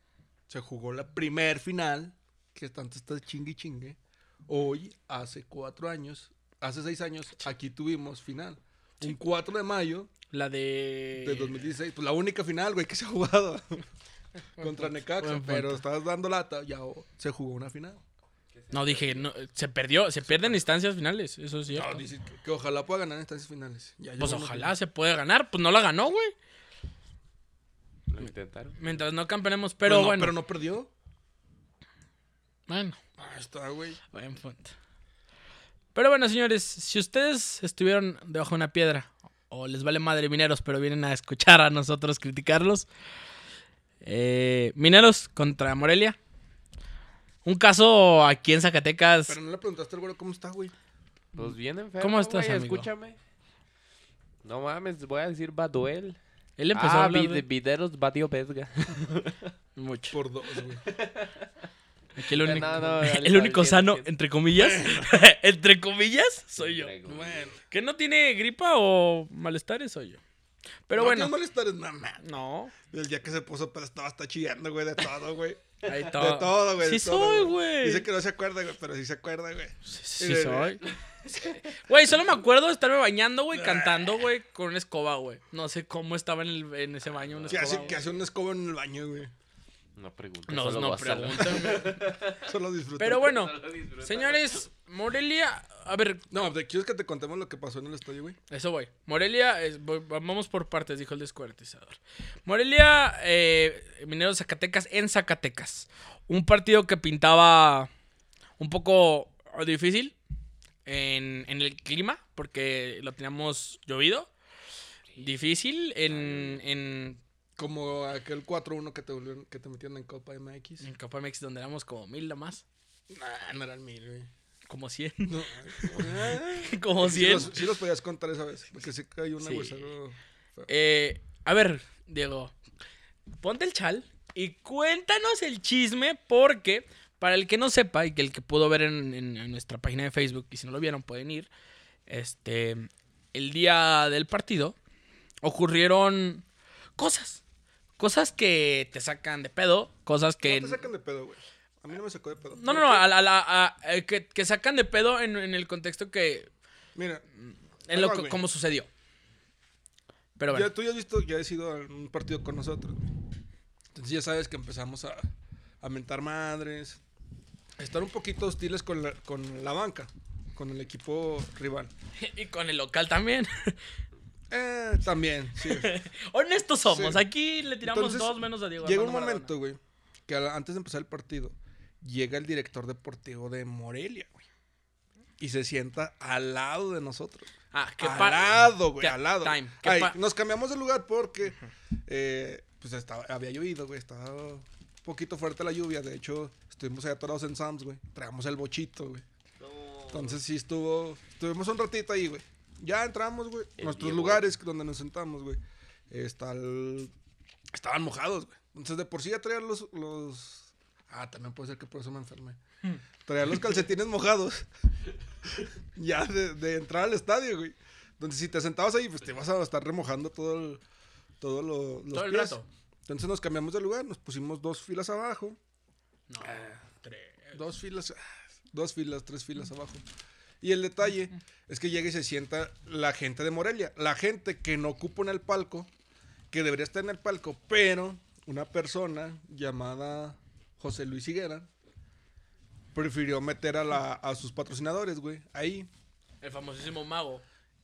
se jugó la primer final que tanto estás chingue y chingue. Hoy, hace cuatro años, hace seis años, aquí tuvimos final. Un 4 de mayo La de. de 2016. Pues la única final, güey, que se ha jugado contra Necaxa. buen punto. Pero estabas dando lata, ya oh, se jugó una final. No, dije, no, se perdió, se pierden instancias finales, eso es No, cierto. dice que, que ojalá pueda ganar en estas finales. Ya Pues llegó una ojalá se pueda ganar, pues no la ganó, güey. Lo intentaron. Mientras no campeonemos, final. pero Pues no, bueno. Pero no perdió. Bueno, Ahí está, güey. buen punto. Pero bueno, señores, si ustedes estuvieron debajo de una piedra, o les vale madre mineros, pero vienen a escuchar a nosotros criticarlos. eh, mineros contra Morelia. Un caso aquí en Zacatecas. Pero no le preguntaste al güero cómo está, güey. Pues bien enfermo. ¿Cómo estás, güey, amigo? Escúchame. No mames, voy a decir Baduel. Él empezó a ah, hablar vid- de- videros Badio Vesga. mucho. Por dos, güey. Aquí el Eh, único, no, no, al- el único al cien, sano, al cien. entre comillas, entre comillas, soy yo. Bueno. Que no tiene gripa o malestares, soy yo. Pero No, bueno. qué malestar es mamá. No, El día que se puso, pero estaba hasta chillando, güey, de todo, güey. ahí todo. De todo, güey. Sí de todo, soy, güey. Dice que no se acuerda, güey, pero sí se acuerda, güey. Sí, sí Eh, soy. Güey, solo me acuerdo de estarme bañando, güey, cantando, güey, con una escoba, güey. No sé cómo estaba en, el- en ese baño una Que escoba. hace, güey. que hace un escoba en el baño, güey. No preguntes. No, solo no gózalo. preguntan, güey. Solo disfruta. Pero bueno, Solo disfruta. señores, Morelia, a ver, No, ¿te- ¿quieres que te contemos lo que pasó en el estadio, güey? Eso voy. Morelia, es- voy- vamos por partes, dijo el descuartizador. Morelia, eh, Mineros Zacatecas en Zacatecas. Un partido que pintaba un poco difícil en, en el clima, porque lo teníamos llovido. Difícil en, en, Como aquel 4-1 que te, volvieron- que te metieron en Copa MX. en Copa MX, donde éramos como mil nomás. Nah, no eran mil, güey. Como cien. No. como sí, cien. los, sí los podías contar esa vez. Porque sí que hay un Sí. agüero. Eh, a ver, Diego, ponte el chal y cuéntanos el chisme porque para el que no sepa y que el que pudo ver en, en- en nuestra página de Facebook y si no lo vieron pueden ir, este, el día del partido ocurrieron cosas, cosas que te sacan de pedo, cosas que... No te sacan de pedo, güey. A mí no me sacó de pedo. No, no, no, a la- a la- a- eh, que, que sacan de pedo en, en el contexto que... Mira, En lo, Ahí va, co- güey. como sucedió. Pero bueno. ya, tú ya has visto, ya has ido a un partido con nosotros. güey. Entonces ya sabes que empezamos a, a mentar madres. a Estar un poquito hostiles con la, con la banca, con el equipo rival. Y con el local también. Eh, también, sí. Honestos somos, Sí. aquí le tiramos Entonces, dos menos a Diego. Llega un Armando Maradona. momento, güey, que a la- antes de empezar el partido, llega el director deportivo de Morelia, güey. Y se sienta al lado de nosotros. Ah, que al pa- lado, güey, que- al lado. time, que Ay, pa- nos cambiamos de lugar porque eh, pues estaba, había llovido, güey, estaba un poquito fuerte la lluvia. De hecho, estuvimos ahí atorados en Sams, güey. Traíamos el bochito, güey. Entonces sí estuvo, estuvimos un ratito ahí, güey. Ya entramos, güey. El Nuestros Diego. lugares donde nos sentamos, güey. Está el- Estaban mojados, güey. Entonces de por sí ya traía los, los... Ah, también puede ser que por eso me enfermé. Hmm. Traía los calcetines mojados. ya de, de entrar al estadio, güey. Entonces si te sentabas ahí, pues te vas a estar remojando todo el... Todo, lo- los Todo el pies. rato. Entonces nos cambiamos de lugar, nos pusimos dos filas abajo. Ah, No, tres. Dos filas, ah, dos filas, tres filas abajo. Y el detalle es que llega y se sienta la gente de Morelia, la gente que no ocupa en el palco, que debería estar en el palco, pero una persona llamada José Luis Higuera prefirió meter a, la, a sus patrocinadores, güey, ahí El famosísimo mago.